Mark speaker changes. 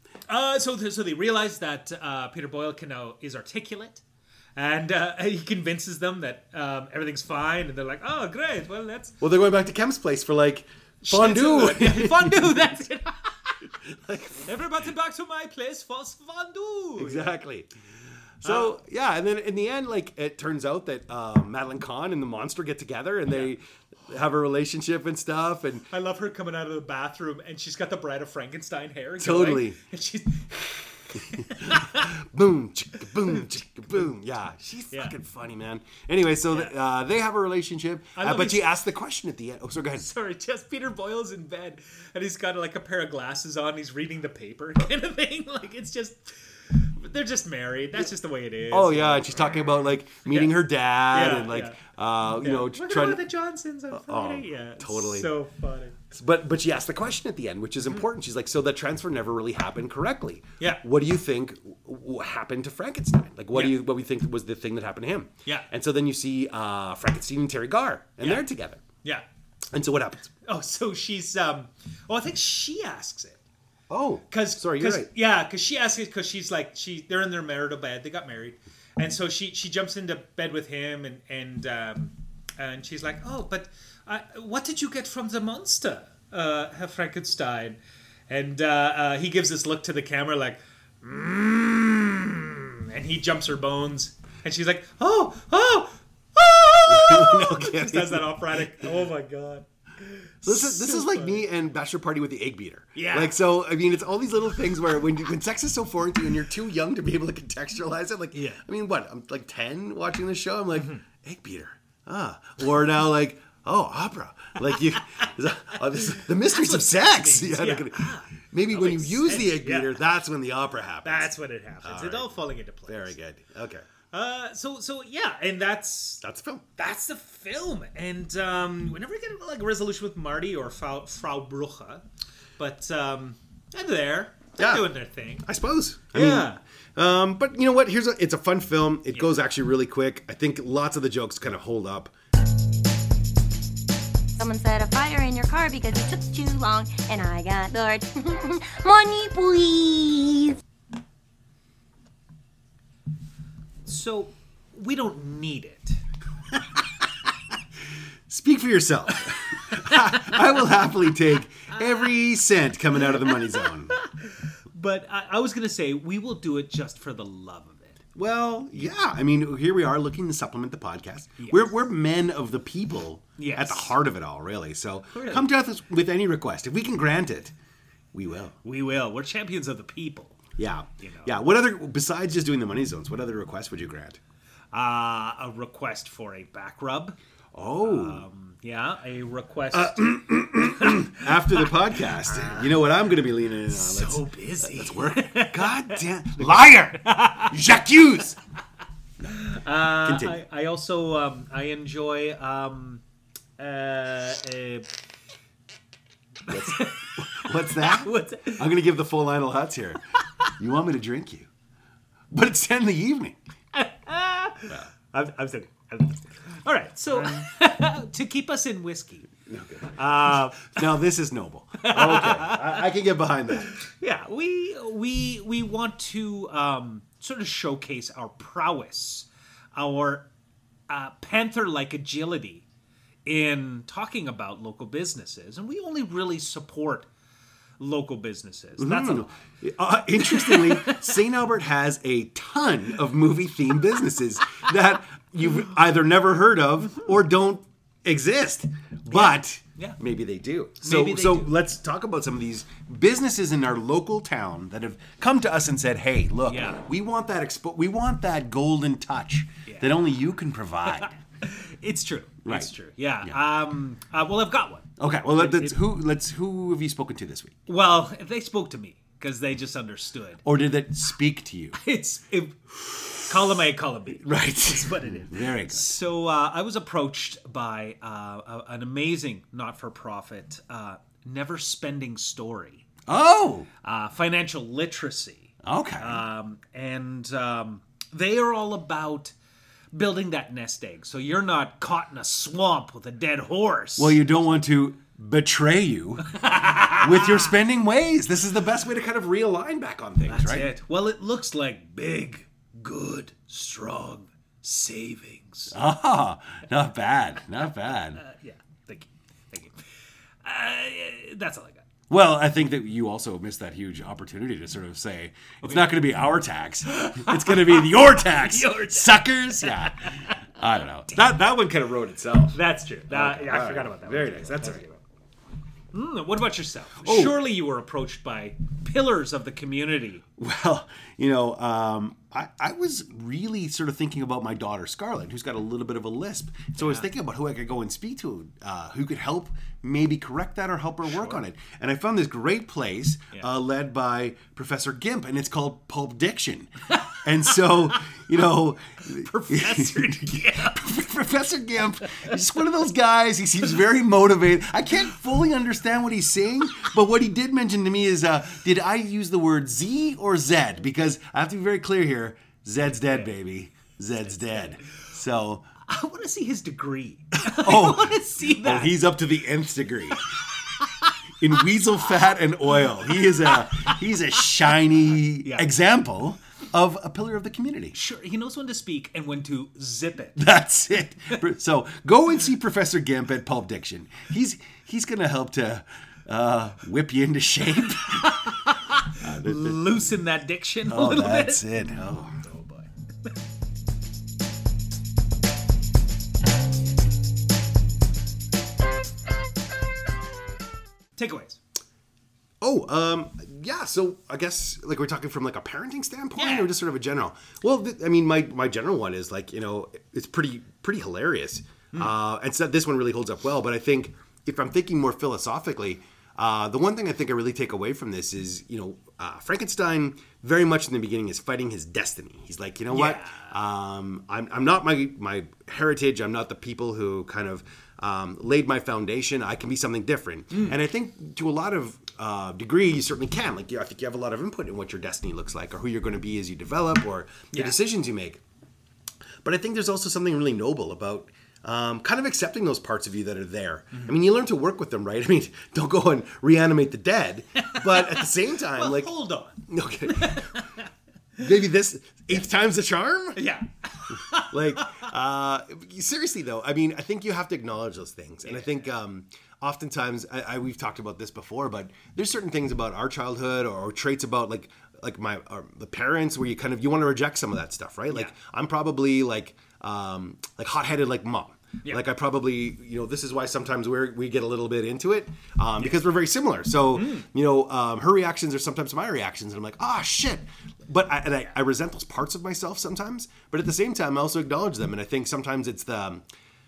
Speaker 1: Uh, so th- so they realize that uh, Peter Boyle can now is articulate, and uh, he convinces them that um, everything's fine, and they're like, oh great, well that's
Speaker 2: Well, they're going back to Kem's place for like fondue.
Speaker 1: that's it. fondue. That's it. Everybody back to my place for fondue.
Speaker 2: exactly. So
Speaker 1: Uh,
Speaker 2: yeah, and then in the end, like it turns out that uh, Madeline Kahn and the monster get together and they have a relationship and stuff. And
Speaker 1: I love her coming out of the bathroom and she's got the Bride of Frankenstein hair. going,
Speaker 2: Totally.
Speaker 1: and she's
Speaker 2: boom, chicka, boom, chicka, boom. Yeah, she's
Speaker 1: Yeah.
Speaker 2: fucking funny, man. Anyway, so th- uh, they have a relationship, uh,
Speaker 1: love
Speaker 2: but
Speaker 1: these-
Speaker 2: she asked the question at the end. Oh, so guys,
Speaker 1: sorry, just Peter Boyle's in bed and he's got like a pair of glasses on. He's reading the paper kind of thing. Like it's just they're just married. That's just the way it is.
Speaker 2: oh yeah, and she's talking about like meeting
Speaker 1: Yeah.
Speaker 2: her dad
Speaker 1: Yeah,
Speaker 2: and like uh, you
Speaker 1: Yeah.
Speaker 2: know
Speaker 1: We're gonna
Speaker 2: trying.
Speaker 1: go to the Johnsons on Friday. yeah, it's
Speaker 2: totally.
Speaker 1: So funny.
Speaker 2: But but she asked the question at the end, which is important. She's like, so that transfer never really happened correctly.
Speaker 1: Mm-hmm. Yeah.
Speaker 2: What do you think w- w- happened to Frankenstein? Like, what do
Speaker 1: Yeah.
Speaker 2: you what we think was the thing that happened to him?
Speaker 1: Yeah.
Speaker 2: And so then you see uh, Frankenstein and Terry Garr, and they're together.
Speaker 1: Yeah.
Speaker 2: And so what happens?
Speaker 1: Oh, so she's um. Oh, I think she asks it.
Speaker 2: Oh,
Speaker 1: Cause,
Speaker 2: sorry, you're
Speaker 1: 'cause-
Speaker 2: right.
Speaker 1: Yeah, because she asks it because she's like she they're in their marital bed. They got married, and so she she jumps into bed with him and and um, and she's like, oh, but uh, what did you get from the monster, uh, Herr Frankenstein? And uh, uh, he gives this look to the camera like, mmm, and he jumps her bones, and she's like, oh, oh. Oh! Just does that operatic. Oh my god!
Speaker 2: So this is this is like
Speaker 1: Super.
Speaker 2: me and bachelor party with the egg beater.
Speaker 1: Yeah.
Speaker 2: Like so, I mean, it's all these little things where when you, when sex is so foreign to you and you're too young to be able to contextualize it. Like,
Speaker 1: Yeah.
Speaker 2: I
Speaker 1: Mm-hmm.
Speaker 2: mean, what? I'm like ten watching this show. I'm like egg beater. Ah. Or now like oh opera. Like you, oh, this- the mysteries of sex.
Speaker 1: means,
Speaker 2: Yeah,
Speaker 1: yeah.
Speaker 2: like- Maybe when you
Speaker 1: makes
Speaker 2: use the
Speaker 1: sense,
Speaker 2: egg
Speaker 1: yeah.
Speaker 2: beater, that's when the opera happens.
Speaker 1: That's when it happens. It's all falling into place.
Speaker 2: very good. Okay,
Speaker 1: Uh, so so yeah, and that's
Speaker 2: that's the film.
Speaker 1: that's the film, and um, we never get like a resolution with Marty or Frau, Frau Bruche, but um, they're there, they're
Speaker 2: Yeah.
Speaker 1: doing their thing.
Speaker 2: I suppose. I
Speaker 1: Yeah.
Speaker 2: Mean, um, but you know what? Here's a. It's a fun film. It goes actually really quick. I think lots of the jokes kind of hold up.
Speaker 3: Someone set a fire in your car because it took too long and I got bored. Money, please!
Speaker 1: So we don't need it.
Speaker 2: Speak for yourself. I will happily take every cent coming out of the money zone.
Speaker 1: But I, I was gonna say we will do it just for the love of it.
Speaker 2: Well, yeah. I mean, here we are looking to supplement the podcast. We're, we're men of the people
Speaker 1: Yes.
Speaker 2: at the heart of it all, really. So
Speaker 1: Really.
Speaker 2: come to us with any request. If we can grant it, we will.
Speaker 1: We will. We're champions of the people.
Speaker 2: Yeah.
Speaker 1: know.
Speaker 2: Yeah. What other, besides just doing the money zones, what other requests would you grant?
Speaker 1: Uh, a request for a back rub.
Speaker 2: Oh,
Speaker 1: Um, Yeah, a request.
Speaker 2: after the podcast. You know what I'm going to be leaning in on? Let's
Speaker 1: so busy. That's
Speaker 2: work. God damn. Liar! J'accuse! No. Continue.
Speaker 1: I, I also um, I enjoy um, uh, uh,
Speaker 2: What's that?
Speaker 1: what's
Speaker 2: I'm gonna give the full Lionel Hutz here. You want me to drink you? But it's 10 in the evening.
Speaker 1: I'm, I'm sorry. I'm sorry. All right, so
Speaker 2: Um,
Speaker 1: to keep us in whiskey,
Speaker 2: Uh, Now this is noble. Okay, I, I can get behind that.
Speaker 1: yeah, we we we want to um, sort of showcase our prowess, our uh, panther-like agility in talking about local businesses, and we only really support local
Speaker 2: Mm-hmm.
Speaker 1: businesses. That's a,
Speaker 2: Uh, interestingly, St. Albert has a ton of movie-themed businesses that you've either never heard of or don't exist. But
Speaker 1: Yeah.
Speaker 2: Maybe they do. So
Speaker 1: Maybe they
Speaker 2: so
Speaker 1: do.
Speaker 2: let's talk about some of these businesses in our local town that have come to us and said, "Hey, look,
Speaker 1: Yeah.
Speaker 2: we want that expo- we want that golden touch
Speaker 1: Yeah.
Speaker 2: that only you can provide."
Speaker 1: It's true.
Speaker 2: Right.
Speaker 1: It's true. Yeah.
Speaker 2: Yeah.
Speaker 1: Um. Uh, well, I've got one.
Speaker 2: okay, well let, us who let's who have you spoken to this week?
Speaker 1: Well, they spoke to me because they just understood.
Speaker 2: Or did it speak to you?
Speaker 1: It's it, column A, column B.
Speaker 2: Right.
Speaker 1: But it is.
Speaker 2: Very good.
Speaker 1: So uh, I was approached by uh, a- an amazing not-for-profit, uh, never spending story,
Speaker 2: Oh,
Speaker 1: uh, financial literacy,
Speaker 2: okay.
Speaker 1: um, and um, they are all about building that nest egg. So you're not caught in a swamp with a dead horse.
Speaker 2: well, you don't want to betray you with your spending ways. This is the best way to kind of realign back on things, right?
Speaker 1: That's it. Well, it looks like big, good, strong savings. Uh,
Speaker 2: Ah, not bad, not bad.
Speaker 1: yeah. Thank you. Thank you. Uh, that's all I got.
Speaker 2: Well, I think that you also missed that huge opportunity to sort of say it's not going to be our tax; it's going to be your tax,
Speaker 1: Your tax.
Speaker 2: suckers. Yeah, I don't know. That that one kind of wrote itself.
Speaker 1: That's true. Uh, yeah, I
Speaker 2: All right.
Speaker 1: forgot about that.
Speaker 2: Very
Speaker 1: one.
Speaker 2: nice. That's all right.
Speaker 1: Mm, what about yourself?
Speaker 2: Oh.
Speaker 1: Surely you were approached by pillars of the community.
Speaker 2: Well, you know, um, I, I was really sort of thinking about my daughter Scarlett, who's got a little bit of a lisp. So I was thinking about who I could go and speak to, uh, who could help maybe correct that or help her work on it. And I found this great place uh, led by Professor Gimp, and it's called Pulp Diction. and so, you know,
Speaker 1: Professor Gimp.
Speaker 2: Professor Gimp is just one of those guys. He seems very motivated. I can't fully understand what he's saying, but what he did mention to me is uh, did I use the word Z or Z? Because I have to be very clear here Zed's dead, baby. Zed's dead. So,
Speaker 1: I want to see his degree. I
Speaker 2: oh,
Speaker 1: want to see
Speaker 2: oh,
Speaker 1: that.
Speaker 2: he's up to the nth degree. In weasel fat and oil, he is a he's a shiny example of a pillar of the community.
Speaker 1: sure, he knows when to speak and when to zip it.
Speaker 2: That's it. So go and see Professor Gimp at Pulp Diction. He's he's gonna help to uh, whip you into shape.
Speaker 1: Loosen that diction a
Speaker 2: Oh,
Speaker 1: little bit.
Speaker 2: that's it. Oh.
Speaker 1: Oh, boy. Takeaways.
Speaker 2: Oh, um, yeah. So I guess like we're talking from like a parenting standpoint,
Speaker 1: Yeah.
Speaker 2: or just sort of a general. Well, th- I mean, my my general one is like you know it's pretty pretty hilarious,
Speaker 1: Hmm.
Speaker 2: uh, and so this one really holds up well. But I think if I'm thinking more philosophically, uh, the one thing I think I really take away from this is you know uh, Frankenstein very much in the beginning is fighting his destiny. He's like you know what.
Speaker 1: Yeah.
Speaker 2: Um, I'm, I'm not my my heritage. I'm not the people who kind of um, laid my foundation. I can be something different.
Speaker 1: Hmm.
Speaker 2: And I think to a lot of uh, degree, you certainly can. Like you, I think you have a lot of input in what your destiny looks like, or who you're going to be as you develop, or the
Speaker 1: Yeah.
Speaker 2: decisions you make. But I think there's also something really noble about um, kind of accepting those parts of you that are there.
Speaker 1: Mm-hmm.
Speaker 2: I mean, you learn to work with them, right? I mean, don't go and reanimate the dead, but at the same time, like,
Speaker 1: Hold on.
Speaker 2: okay, maybe this eighth time's the charm
Speaker 1: Yeah.
Speaker 2: like uh seriously though i mean i think you have to acknowledge those things and i think um oftentimes I, I we've talked about this before but there's certain things about our childhood or, traits about like like my or the parents where you kind of you want to reject some of that stuff right like
Speaker 1: Yeah.
Speaker 2: i'm probably like um like hot-headed like mom
Speaker 1: Yeah.
Speaker 2: Like I probably, you know, this is why sometimes we are we get a little bit into it um, because we're very similar. So
Speaker 1: Hmm.
Speaker 2: you know, um, her reactions are sometimes my reactions, and I'm like, ah, shit. But I, and I, I resent those parts of myself sometimes, but at the same time, I also acknowledge them, and I think sometimes it's the um,